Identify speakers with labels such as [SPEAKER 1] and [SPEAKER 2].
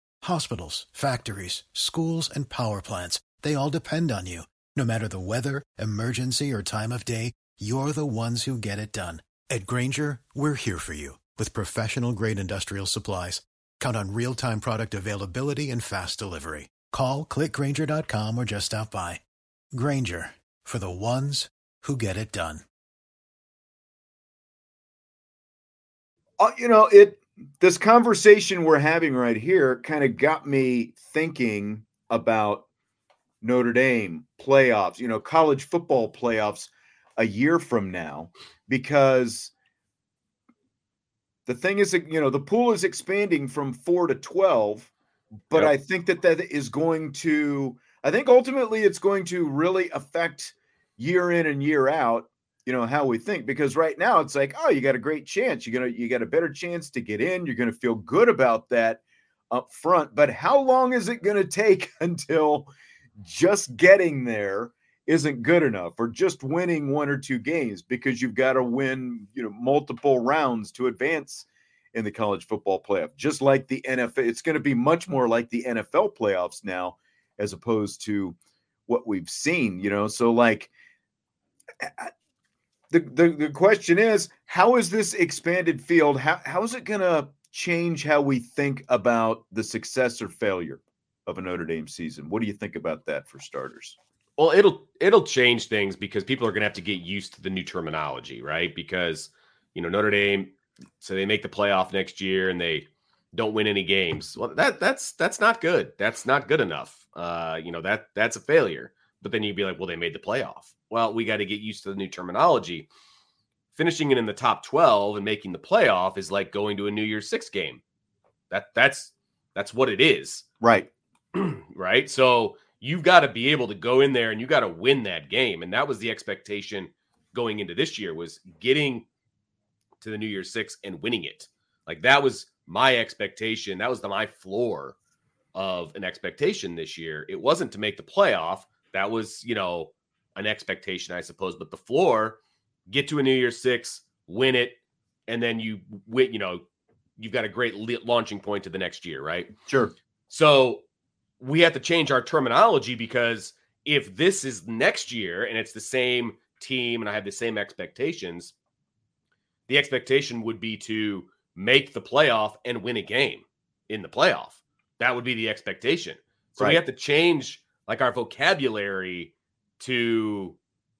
[SPEAKER 1] Hospitals, factories, schools, and power plants, they all depend on you. No matter the weather, emergency, or time of day, you're the ones who get it done. At Grainger, we're here for you with professional grade industrial supplies. Count on real time product availability and fast delivery. Call clickgrainger.com or just stop by. Grainger for the ones who get it done.
[SPEAKER 2] Uh, you know, it this conversation we're having right here kind of got me thinking about Notre Dame playoffs, you know, college football playoffs a year from now, because the thing is that, you know, the pool is expanding from four to 12, but
[SPEAKER 3] Yep.
[SPEAKER 2] I think that that is going to, I think ultimately it's going to really affect year in and year out, you know, how we think. Because right now it's like, oh, you got a great chance. You're to, you got a better chance to get in. You're to feel good about that up front. But how long is it to take until, just getting there isn't good enough or just winning one or two games because you've got to win you know multiple rounds to advance in the college football playoff just like the NFL it's going to be much more like the NFL playoffs now as opposed to what we've seen you know so like the the, the question is how is this expanded field how, how is it going to change how we think about the success or failure of a Notre Dame season. What do you think about that for starters?
[SPEAKER 3] Well, it'll it'll change things because people are going to have to get used to the new terminology, right? Because you know Notre Dame, so they make the playoff next year and they don't win any games. Well, that that's that's not good. That's not good enough. Uh, you know that that's a failure. But then you'd be like, well, they made the playoff. Well, we got to get used to the new terminology. Finishing it in the top twelve and making the playoff is like going to a New Year's Six game. That that's that's what it is
[SPEAKER 2] Right.
[SPEAKER 3] right? So you've got to be able to go in there and you got to win that game. And that was the expectation going into this year was getting to the New Year's Six and winning it. Like that was my expectation. That was the my floor of an expectation this year. It wasn't to make the playoff. That was, you know, an expectation, I suppose. But the floor, get to a New Year's Six, win it, and then you win, you know, you've got a great launching point to the next year, right?
[SPEAKER 2] Sure.
[SPEAKER 3] So we have to change our terminology because if this is next year and it's the same team and I have the same expectations, the expectation would be to make the playoff and win a game in the playoff. That would be the expectation. So we have to change like our vocabulary to